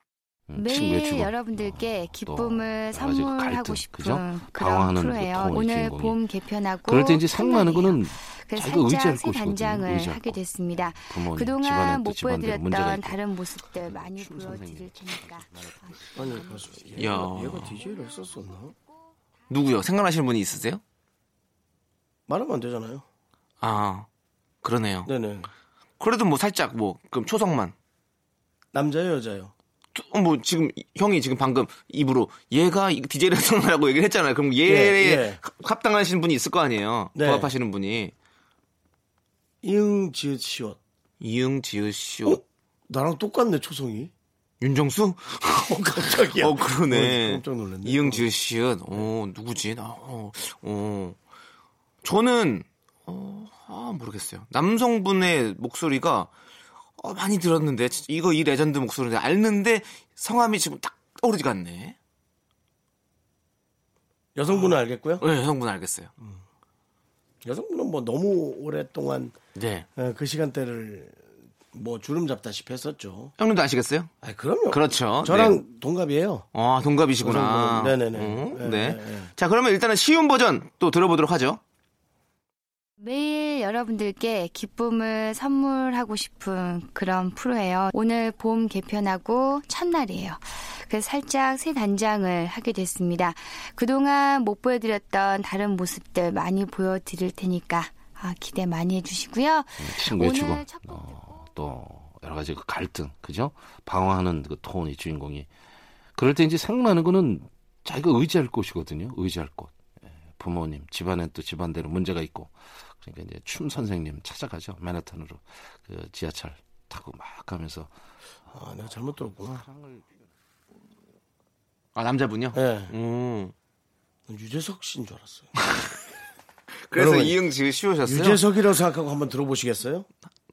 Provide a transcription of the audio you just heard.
매일 네, 어, 여러분들께 기쁨을 그 선물하고 싶은 그런 방황하는 프로예요. 고통의 오늘 주인공이. 봄 개편하고 그럴 때 이제 생마는 끝날이에요. 거는 그래서 자기가 의지할 살짝 새 것이거든요. 단장을 의지할 하게 것. 됐습니다. 부모님, 집안에 그동안 또 못 집안에 문제가 보여드렸던 있고. 다른 모습들 많이 보여드릴 테니까 아니, 그래서 야. 얘가, 얘가 DJ를 했었었나? 누구요? 생각나시는 분이 있으세요? 말하면 안 되잖아요. 아, 그러네요. 네네. 그래도 뭐 살짝 뭐 그럼 초성만. 남자예요, 여자예요? 어, 뭐 지금 형이 지금 방금 입으로 얘가 디제이를 했다라고 얘기를 했잖아요. 그럼 얘에 예, 예. 합당하시는 분이 있을 거 아니에요. 네. 부합하시는 분이 이응, 지읒, 시옷. 이응, 지으 씨, 어? 나랑 똑같네, 초성이. 윤정수? 어, 깜짝이야. 어 그러네. 어, 깜짝 놀랐네. 이응, 지으 씨, 어 누구지? 나, 어, 어. 저는 어, 아 모르겠어요. 남성분의 목소리가 어, 많이 들었는데 진- 이거 이 레전드 목소리인데 알는데 성함이 지금 딱 떠오르지가 않네. 여성분은 알겠고요. 네, 형분 알겠어요. 여성분은 뭐 너무 오랫동안 네. 어, 그 시간대를 뭐 주름 잡다시피 했었죠. 형님도 아시겠어요? 아 그럼요. 그렇죠. 네. 저랑 동갑이에요. 아, 동갑이시구나. 그 정도는. 네네네. 어, 네, 네. 네, 네. 자, 그러면 일단은 쉬운 버전 또 들어보도록 하죠. 매일 여러분들께 기쁨을 선물하고 싶은 그런 프로예요. 오늘 봄 개편하고 첫날이에요. 그래서 살짝 새 단장을 하게 됐습니다. 그동안 못 보여드렸던 다른 모습들 많이 보여드릴 테니까 아, 기대 많이 해주시고요. 친구의 오늘 죽음, 첫 곡 어, 또 여러 가지 그 갈등, 그죠? 방황하는 그 톤이 주인공이. 그럴 때 이제 생각나는 거는 자기가 의지할 곳이거든요. 의지할 곳. 예, 부모님, 집안엔 또 집안대로 문제가 있고. 그러니까 이제 춤 선생님 찾아가죠. 맨하탄으로 그 지하철 타고 막 가면서 아 내가 잘못 들었구나. 아, 남자분요? 예. 음. 유재석 씨인 줄 알았어요. 그래서 여러분, 이응 지금 쉬우셨어요? 유재석이라고 생각하고 한번 들어보시겠어요?